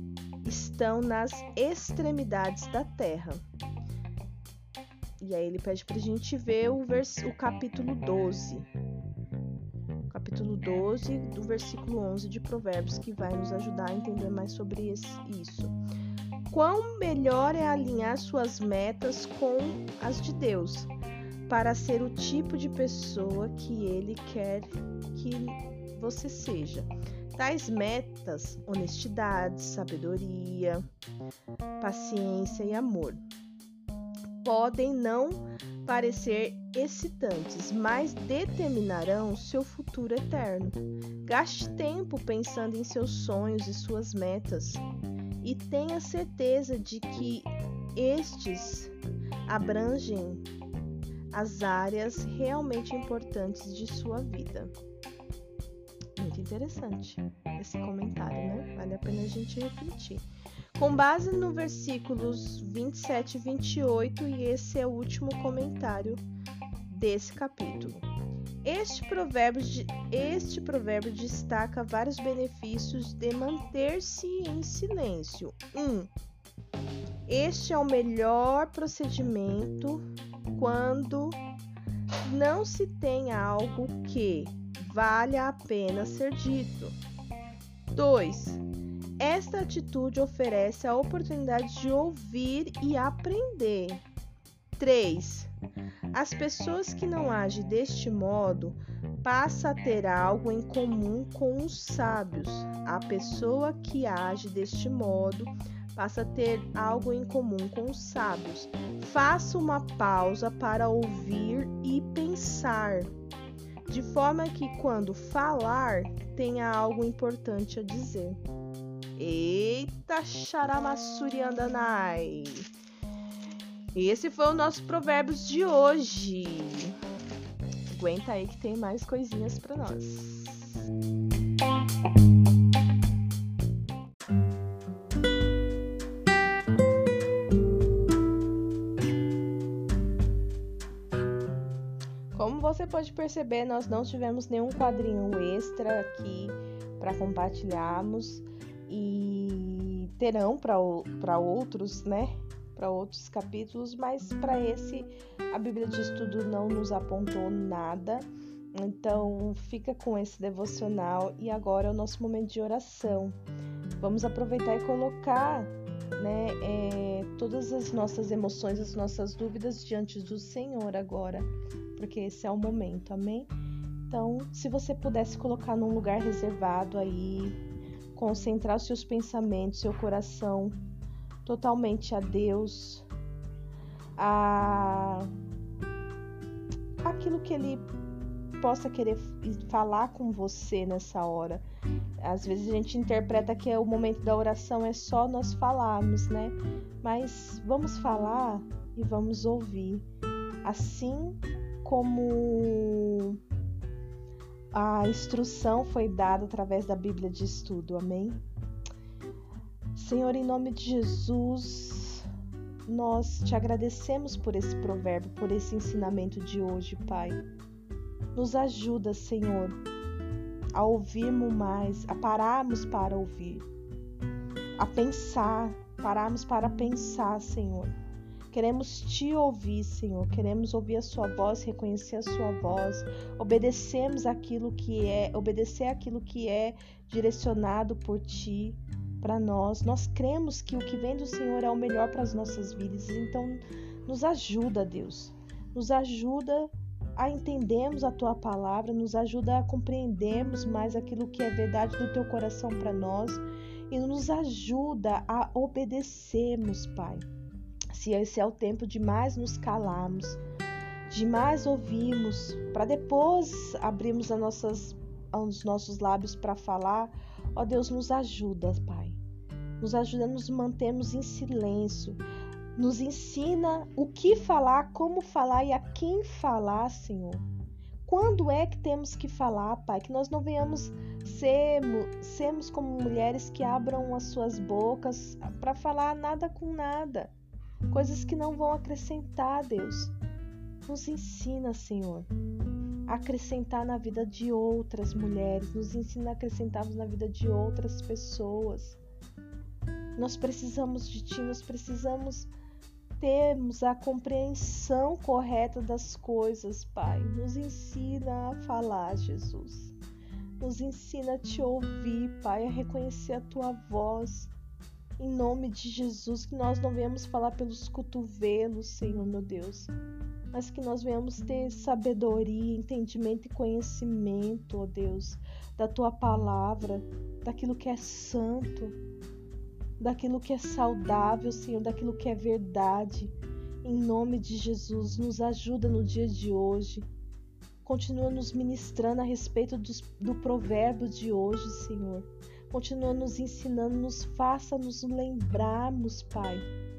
estão nas extremidades da terra. E aí ele pede para a gente ver o, vers o capítulo 12. Capítulo 12, do versículo 11 de Provérbios, que vai nos ajudar a entender mais sobre esse, isso. Quão melhor é alinhar suas metas com as de Deus, para ser o tipo de pessoa que Ele quer que você seja. Tais metas, honestidade, sabedoria, paciência e amor, podem não parecer excitantes, mas determinarão seu futuro eterno. Gaste tempo pensando em seus sonhos e suas metas e tenha certeza de que estes abrangem as áreas realmente importantes de sua vida. Muito interessante esse comentário, né? Vale a pena a gente refletir. Com base no versículos 27 e 28, e esse é o último comentário desse capítulo. Este provérbio, este provérbio destaca vários benefícios de manter-se em silêncio. 1. Um, este é o melhor procedimento quando não se tem algo que valha a pena ser dito. 2. Esta atitude oferece a oportunidade de ouvir e aprender. 3. As pessoas que não agem deste modo passam a ter algo em comum com os sábios. A pessoa que age deste modo passa a ter algo em comum com os sábios. Faça uma pausa para ouvir e pensar, de forma que quando falar tenha algo importante a dizer. Eita, Charamassuri Andanai! Esse foi o nosso Provérbios de hoje. Aguenta aí que tem mais coisinhas para nós. Pode perceber, nós não tivemos nenhum quadrinho extra aqui para compartilharmos e terão para outros, né? para outros capítulos, mas para esse a Bíblia de Estudo não nos apontou nada. Então fica com esse devocional e agora é o nosso momento de oração. Vamos aproveitar e colocar né, é, todas as nossas emoções, as nossas dúvidas diante do Senhor agora, porque esse é o momento, amém? Então, se você pudesse colocar num lugar reservado aí, concentrar os seus pensamentos, seu coração totalmente a Deus, a aquilo que Ele possa querer falar com você nessa hora. Às vezes a gente interpreta que o momento da oração é só nós falarmos, né? Mas vamos falar e vamos ouvir. Assim como a instrução foi dada através da Bíblia de estudo, amém? Senhor, em nome de Jesus, nós te agradecemos por esse provérbio, por esse ensinamento de hoje, Pai. Nos ajuda, Senhor, a ouvirmos mais, a pararmos para ouvir, a pensar, pararmos para pensar, Senhor. Queremos te ouvir, Senhor. Queremos ouvir a sua voz, reconhecer a sua voz, obedecemos aquilo que é, obedecer aquilo que é direcionado por ti para nós. Nós cremos que o que vem do Senhor é o melhor para as nossas vidas. Então, nos ajuda, Deus. Nos ajuda a entendermos a tua palavra, nos ajuda a compreendermos mais aquilo que é verdade do teu coração para nós e nos ajuda a obedecermos, Pai. Se esse é o tempo de mais nos calarmos, de mais ouvirmos, para depois abrirmos as nossas, os nossos lábios para falar. Ó Deus, nos ajuda, Pai. Nos ajuda a nos mantermos em silêncio. Nos ensina o que falar, como falar e a quem falar, Senhor. Quando é que temos que falar, Pai? Que nós não venhamos sermos como mulheres que abram as suas bocas para falar nada com nada. Coisas que não vão acrescentar, Deus. Nos ensina, Senhor, a acrescentar na vida de outras mulheres, nos ensina a acrescentarmos na vida de outras pessoas. Nós precisamos de Ti, nós precisamos termos a compreensão correta das coisas, Pai. Nos ensina a falar, Jesus. Nos ensina a te ouvir, Pai, a reconhecer a tua voz. Em nome de Jesus, que nós não venhamos falar pelos cotovelos, Senhor meu Deus, mas que nós venhamos ter sabedoria, entendimento e conhecimento, ó Deus, da tua palavra, daquilo que é santo daquilo que é saudável, Senhor, daquilo que é verdade. Em nome de Jesus, nos ajuda no dia de hoje. Continua nos ministrando a respeito do, do provérbio de hoje, Senhor. Continua nos ensinando, nos faça nos lembrarmos, Pai,